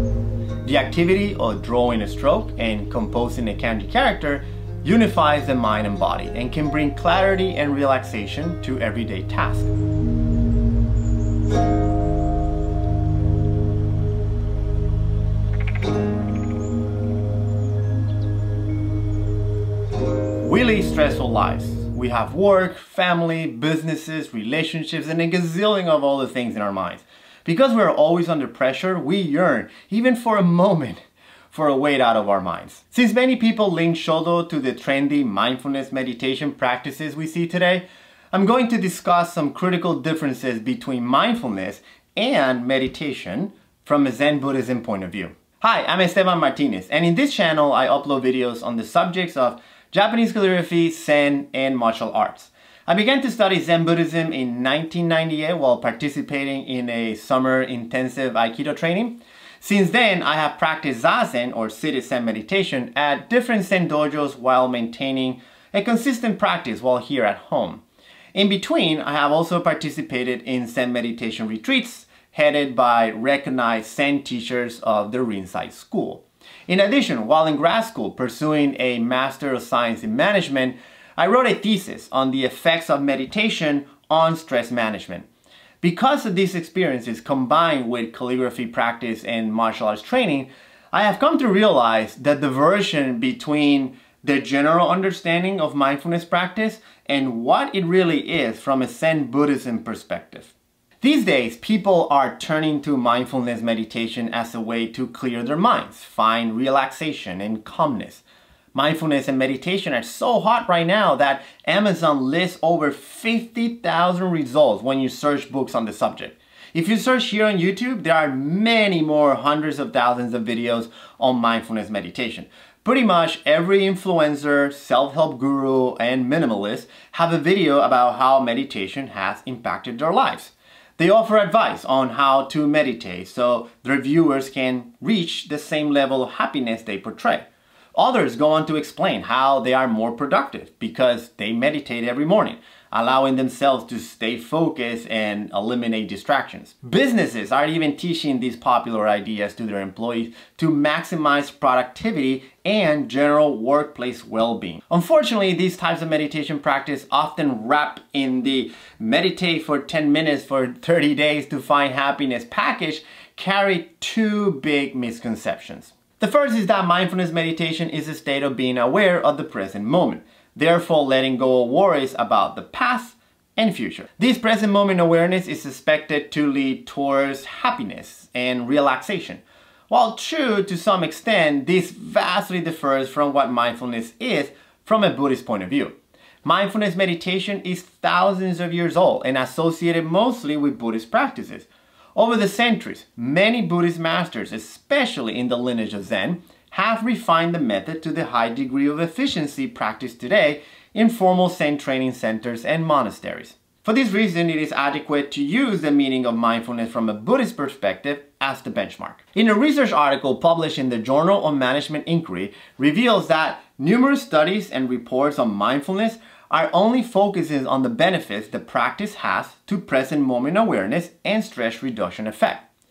The activity of drawing a stroke and composing a kanji character unifies the mind and body and can bring clarity and relaxation to everyday tasks. Lead stressful lives. We have work, family, businesses, relationships, and a gazillion of all the things in our minds. Because we're always under pressure, we yearn, even for a moment, for a weight out of our minds. Since many people link Shodo to the trendy mindfulness meditation practices we see today, I'm going to discuss some critical differences between mindfulness and meditation from a Zen Buddhism point of view. Hi, I'm Esteban Martinez, and in this channel I upload videos on the subjects of Japanese calligraphy, Zen, and martial arts. I began to study Zen Buddhism in 1998 while participating in a summer intensive Aikido training. Since then, I have practiced Zazen or seated Zen meditation at different Zen dojos while maintaining a consistent practice while here at home. In between, I have also participated in Zen meditation retreats headed by recognized Zen teachers of the Rinzai School. In addition, while in grad school pursuing a Master of Science in Management, I wrote a thesis on the effects of meditation on stress management. Because of these experiences combined with calligraphy practice and martial arts training, I have come to realize that the version between the general understanding of mindfulness practice and what it really is from a Zen Buddhism perspective. These days, people are turning to mindfulness meditation as a way to clear their minds, find relaxation and calmness. Mindfulness and meditation are so hot right now that Amazon lists over 50,000 results when you search books on the subject. If you search here on YouTube, there are many more hundreds of thousands of videos on mindfulness meditation. Pretty much every influencer, self-help guru, and minimalist have a video about how meditation has impacted their lives. They offer advice on how to meditate so their viewers can reach the same level of happiness they portray. Others go on to explain how they are more productive because they meditate every morning, allowing themselves to stay focused and eliminate distractions. Businesses are even teaching these popular ideas to their employees to maximize productivity and general workplace well-being. Unfortunately, these types of meditation practice often wrap in the meditate for 10 minutes for 30 days to find happiness package carry two big misconceptions. The first is that mindfulness meditation is a state of being aware of the present moment, therefore letting go of worries about the past and future. This present moment awareness is expected to lead towards happiness and relaxation. While true to some extent, this vastly differs from what mindfulness is from a Buddhist point of view. Mindfulness meditation is thousands of years old and associated mostly with Buddhist practices. Over the centuries, many Buddhist masters, especially in the lineage of Zen, have refined the method to the high degree of efficiency practiced today in formal Zen training centers and monasteries. For this reason, it is adequate to use the meaning of mindfulness from a Buddhist perspective as the benchmark. In a research article published in the Journal of Management Inquiry reveals that numerous studies and reports on mindfulness are only focuses on the benefits the practice has to present moment awareness and stress reduction effect.